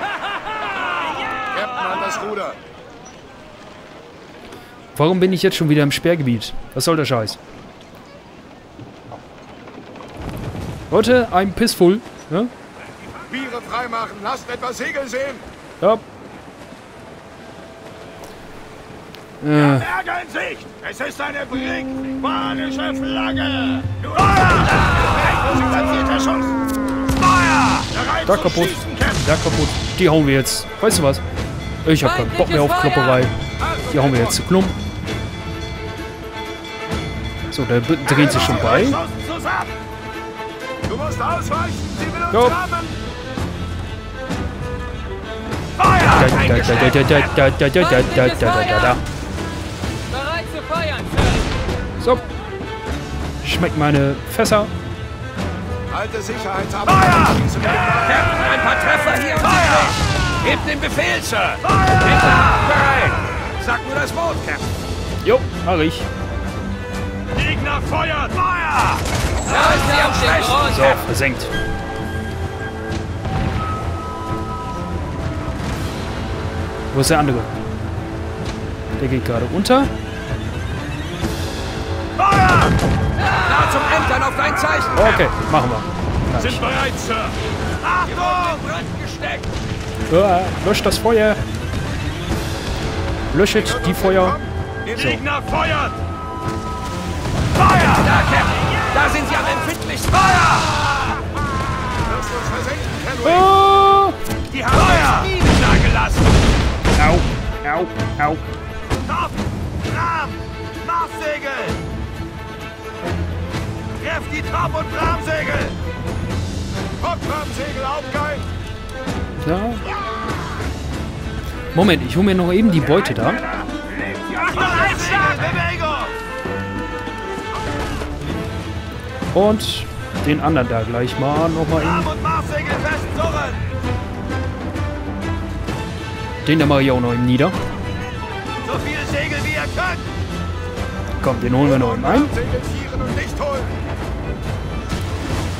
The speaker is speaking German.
Captain das Ruder. Warum bin ich jetzt schon wieder im Sperrgebiet? Was soll der Scheiß? Leute, I'm pissful. Ja? Biere freimachen. Lasst etwas Segel sehen. Ja. Äh, Berge in Sicht. Es ist eine brigmanische Flagge. Feuer! Platzierter Schuss. Feuer! Bereit da kaputt. Da kaputt. Die hauen wir jetzt. Weißt du was? Ich hab keinen Bock mehr auf Klopperei. Die hauen wir jetzt zu Klump. So, der dreht sich schon bei. Du musst ausweichen, sie. So. Schmeckt meine Fässer. Alte Sicherheitsarbeit. Feuer! Captain, ein paar Treffer hier Feuer! Gebt den Befehl, Sir. Feuer! Bereit. Sag nur das Wort, Captain. Jo, mach ich. Gegner feuert! Feuer! Da ist sie am Schwächen. So, versenkt. Wo ist der andere? Der geht gerade unter. Zum Entern auf dein Zeichen. Okay, machen wir. Sind bereit, Sir. Achtung! Brand gesteckt. Ja, löscht das Feuer. Löschet die Feuer. Gegner feuert! Feuer! Da, Captain. Da sind sie am empfindlichsten. Feuer! Wirst uns versenken, Kenway. Oh! Die haben Feuer! Minen da gelassen. Au, au, au. Top! Rahm! Marssegel! Treff die Top- und Rahmsegel! Hauptrahmsegel aufgeil! Ja. Moment, ich hole mir noch eben die Beute da. Segel, Bewegung! Und den anderen da gleich mal nochmal eben. und Marssegel festzurren! Den da mache ich auch noch eben nieder. So viele Segel wie ihr könnt! Komm, den holen wir noch eben ein.